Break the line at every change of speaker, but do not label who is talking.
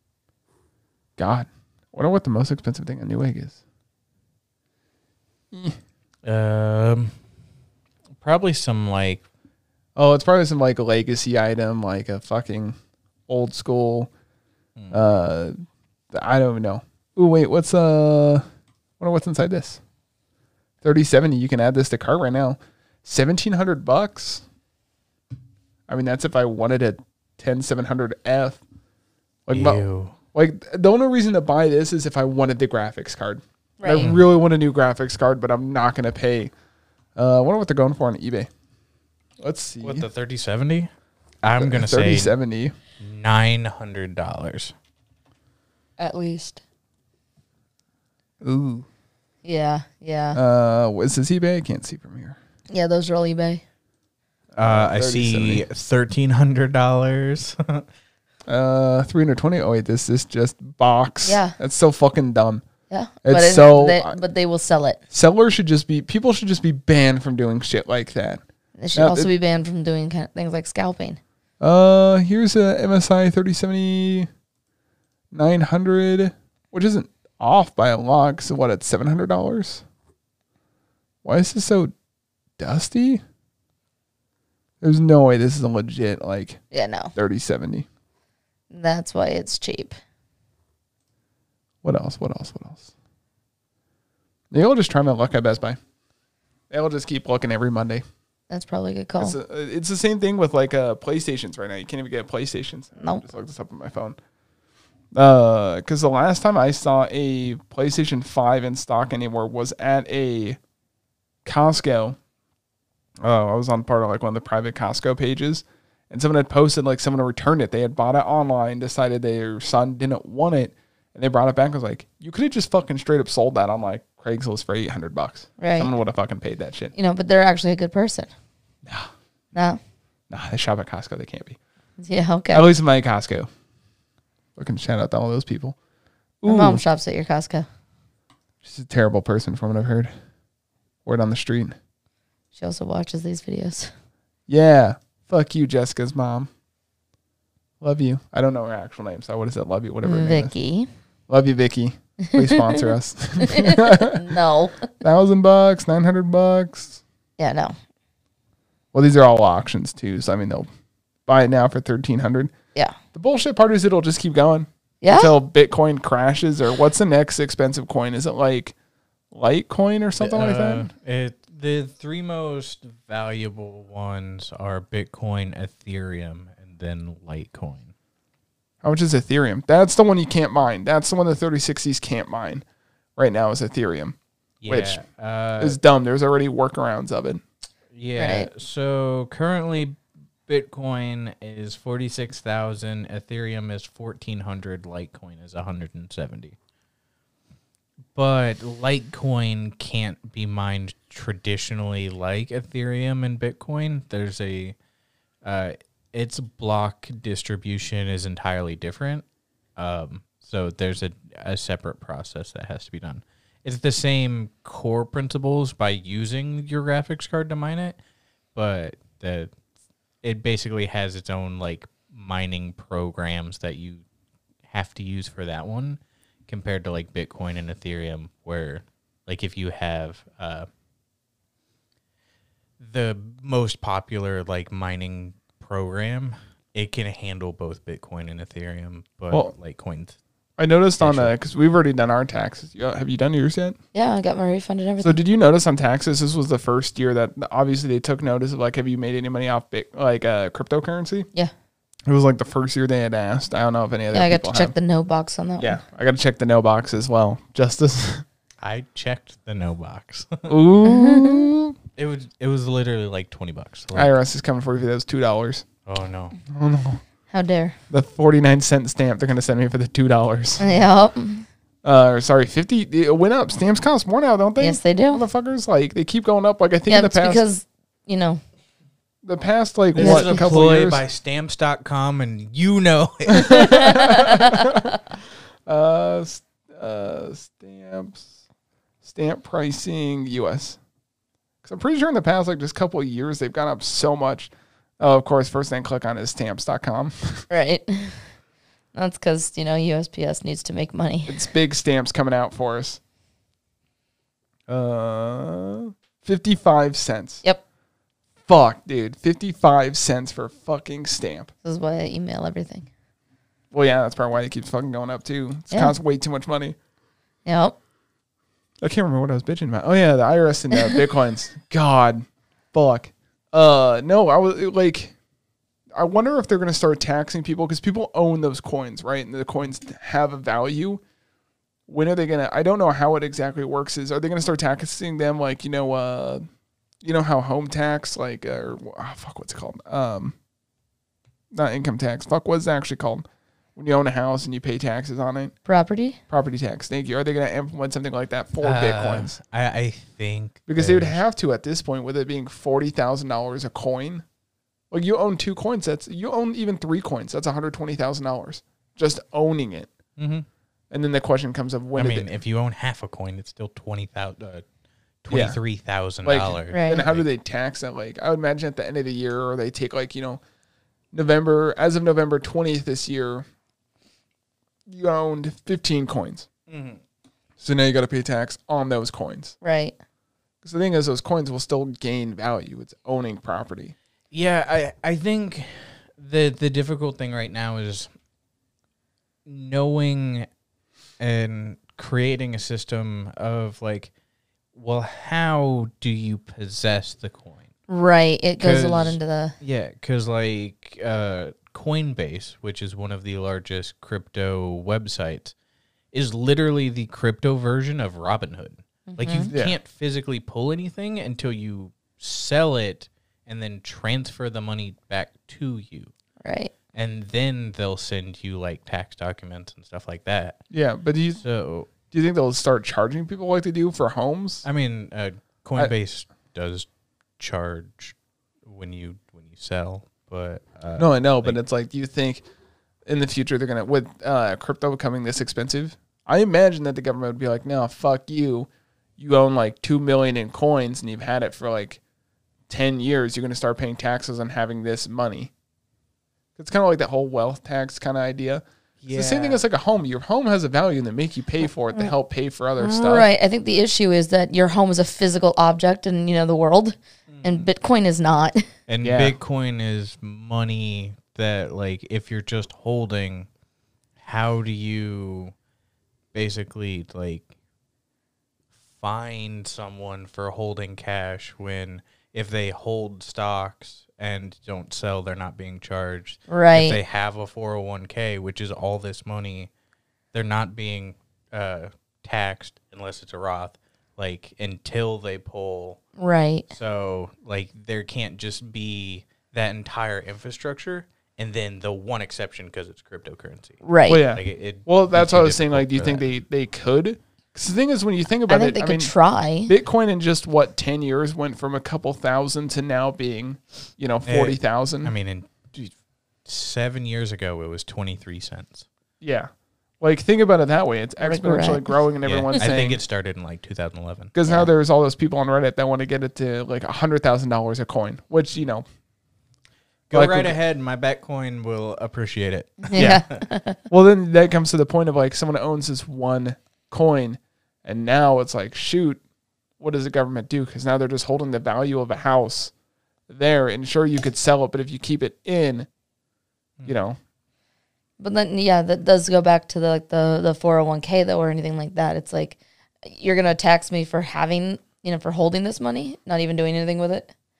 God. Wonder what the most expensive thing on Newegg is.
Um, probably some like
Oh, it's probably some like legacy item, like a fucking old school.
Hmm.
Uh, I don't even know. Ooh, wait, what's uh, wonder what's inside this? Thirty seventy. You can add this to cart right now. Seventeen hundred bucks. I mean, that's if I wanted a ten seven hundred F. Like, but-
ew.
like the only reason to buy this is if I wanted the graphics card. And I
Hmm.
Right.
really want a new graphics card, but I'm not gonna pay. Uh, I wonder what they're going for on eBay. Let's see.
What the thirty seventy? I'm gonna
thirty
say
seventy.
nine hundred dollars.
At least.
Ooh.
Yeah. Yeah.
Uh, what is this eBay? I can't see from here.
yeah. Those are all eBay.
Uh, I see thirteen hundred dollars.
Uh, three hundred twenty. Oh wait, this is just box.
Yeah.
that's so fucking dumb.
Yeah.
It's
but it-
so-
They, but they will sell it.
Sellers should just be people should just be banned from doing shit like that.
They should
Now,
also
it-
be banned from doing kind of things like scalping.
Uh, here's a MSI 3070 900. which isn't off by a lot. So what? It's seven hundred dollars. Why is this so dusty? There's no way this is a legit like
Yeah, no.
thirty seventy.
That's why it's cheap.
What else? What else? What else? They'll just try my luck at Best Buy. They'll just keep looking every Monday.
That's probably a good
It's,
call.
uh, it's the same thing with like uh, PlayStations right now. You can't even get PlayStations. I
Nope.
just looked this up on my phone. Because the last time I saw a PlayStation 5 in stock anywhere was at a Costco. Oh, I was on part of like one of the private Costco pages. And someone had posted like someone had returned it. They had bought it online, decided their son didn't want it, and they brought it back. I was like, you could have just fucking straight up sold that on like Craigslist for eight hundred bucks.
Right.
Someone would have fucking paid that shit.
You know, but they're actually a good person. No. No.
Nah, they shop at Costco. They can't be.
Yeah, okay.
At least in my Costco. Fucking shout out to all those people.
My mom shops at your Costco.
She's a terrible person from what I've heard. Word on the street.
She also watches these videos.
Yeah. Fuck you, Jessica's mom. Love you. I don't know her actual name, so I would have said love you, whatever her name is.
Vicky.
Love you, Vicky. Please sponsor us.
no.
Thousand bucks, nine hundred bucks.
Yeah, no.
Well, these are all auctions too, so I mean they'll buy it now for thirteen hundred.
Yeah.
The bullshit part is it'll just keep going.
Yeah.
until Bitcoin crashes or what's the next expensive coin? Is it like Litecoin or something like
Uh,
that?
it, the three most valuable ones are Bitcoin, Ethereum, and then Litecoin.
How much is Ethereum? That's the one you can't mine. That's the one the 3060s can't mine right now is Ethereum. Which
Which uh,
It's dumb. There's already workarounds of it.
Yeah.
Right.
So currently, Bitcoin is forty six thousand. Ethereum is fourteen hundred. Litecoin is one hundred and seventy. But Litecoin can't be mined traditionally like Ethereum and Bitcoin. There's a uh, its block distribution is entirely different. Um, so there's a, a separate process that has to be done. It's the same core principles by using your graphics card to mine it, but the it basically has its own like mining programs that you have to use for that one compared to like Bitcoin and Ethereum where like if you have uh the most popular like mining program, it can handle both Bitcoin and Ethereum, but
Well-
Litecoin.
I noticed on the because we've already done our taxes. You, have you done yours yet?
Yeah, I got my refund and everything.
So did you notice on taxes? This was the first year that obviously they took notice of like, have you made any money off bit, like uh, cryptocurrency?
yeah.
It was like the first year they had asked. I don't know if any other.
Yeah, I got to
people
check
have.
the no box on that
Yeah, I got to check the no box as well. Justice.
I checked the no box.
Ooh.
it was it was literally like twenty bucks. Like,
IRS is coming for you for those two dollars.
oh no.
one. How dare.
The forty nine cent stamp they're gonna send me for the two dollars.
Yep.
Uh, or sorry, fifty. It went up. Stamps cost more now, don't they?
Yes, they do.
Motherfuckers, like they keep going up. Like I think
Yeah,
in the
it's
past,
because, you know,
the past like
This
what
is a
couple of
ploy
years.
by stamps.com and you know it.
uh, s- uh, stamps, stamp pricing, U.S. Because I'm pretty sure in the past like just couple of years they've gone up so much. Oh, of course, first thing I click on is stamps.com.
right. That's because, you know, USPS needs to make money.
It's big stamps coming out for us. Uh, 55 cents.
Yep.
Fuck, dude. 55 cents for a fucking stamp.
This is why I email everything.
Well, yeah, that's probably why it keeps fucking going up, too. It's
Yeah.
costs way too much money.
Yep.
I can't remember what I was bitching about. Oh, yeah, the IRS and uh, Bitcoins. God, fuck. Uh, no, I was it, like, I wonder if they're going to start taxing people because people own those coins, right? And the coins have a value. when are they gonna i don't know how it exactly works is are they gonna start taxing them like you know uh you know how home tax like uh, or wh- ah, fuck what's it called um not income tax fuck what's it actually called when you own a house and you pay taxes on it
Property?
property tax thank you are they gonna implement something like that for bitcoins
Uh, I, I think
because they would
there's-
have to at this point with it being $40000 a coin like you own two coins that's you own even three coins that's $120000 just owning it
Mhm.
and then the question comes of when
I
did
mean,
they-
if you own half a coin, it's still twenty thousand uh,
Yeah.
twenty three thousand dollars.
Right.
And how do they tax that? Like, I would imagine at the end of the year, or they take like you know, November as of November twentieth this year, you owned fifteen coins. Mm-hmm. So now you got to pay tax on those coins.
right?
Because the thing is, those coins will still gain value. It's owning property.
Yeah, I I think the the difficult thing right now is knowing and creating a system of like, well, how do you possess the coin?
Right. It goes a lot
'Cause-
into the
Yeah, because like uh, Coinbase, which is one of the largest crypto websites, is literally the crypto version of Robinhood. Like you
Yeah.
can't physically pull anything until you sell it and then transfer the money back to you.
right.
And then they'll send you like tax documents and stuff like that.
Yeah, but do you
So,
do you think they'll start charging people like they do for homes?
I mean, uh, Coinbase does charge when you when you sell, but uh,
No, I know, but it's like, do you think in the future they're gonna with uh, crypto becoming this expensive? I imagine that the government would be like, no, fuck you. You own like two million in coins and you've had it for like ten years. You're gonna start paying taxes on having this money. It's kind of like that whole wealth tax kind of idea. It's the same thing
Yeah.
as like a home. Your home has a value and they make you pay for it to help pay for other stuff.
Right. I think the issue is that your home is a physical object in, you know, the world
Hmm.
and Bitcoin is not.
And
Yeah.
Bitcoin is money that, like, if you're just holding, how do you basically, like, find someone for holding cash when if they hold stocks and don't sell, they're not being charged? If they
Right.
have a 401k, which is all this money, they're not being uh, taxed unless it's a Roth, like, until they pull.
Right.
So like there can't just be that entire infrastructure and then the one exception because it's cryptocurrency.
Right.
Well, yeah.
Like it, it-
Well, that's
too
what I was saying.
difficult
Like, do you
for
think
that.
they they could? Because the thing is, when you think
I
about
think
it,
they
I mean,
could try.
Bitcoin in just what ten years went from a couple thousand to now being, you know, forty thousand.
I mean, in seven years ago, it was twenty three cents.
yeah, like think about it that way. It's
Regret.
exponentially growing, and
Yeah.
everyone's
I think
saying
it started in like 2011.
because now there's all those people on Reddit that want to get it to like hundred thousand dollars a coin, which you know,
Go
Like-
right ahead, my Bitcoin will appreciate it.
Yeah.
well, then that comes to the point of like someone owns this one coin, and now it's like, shoot, what does the government do? Because now they're just holding the value of a house there, and sure you could sell it, but if you keep it in, you know,
But then yeah, that does go back to the like the the 401k though or anything like that. It's like you're going to tax me for having, you know, for holding this money, not even doing anything with it.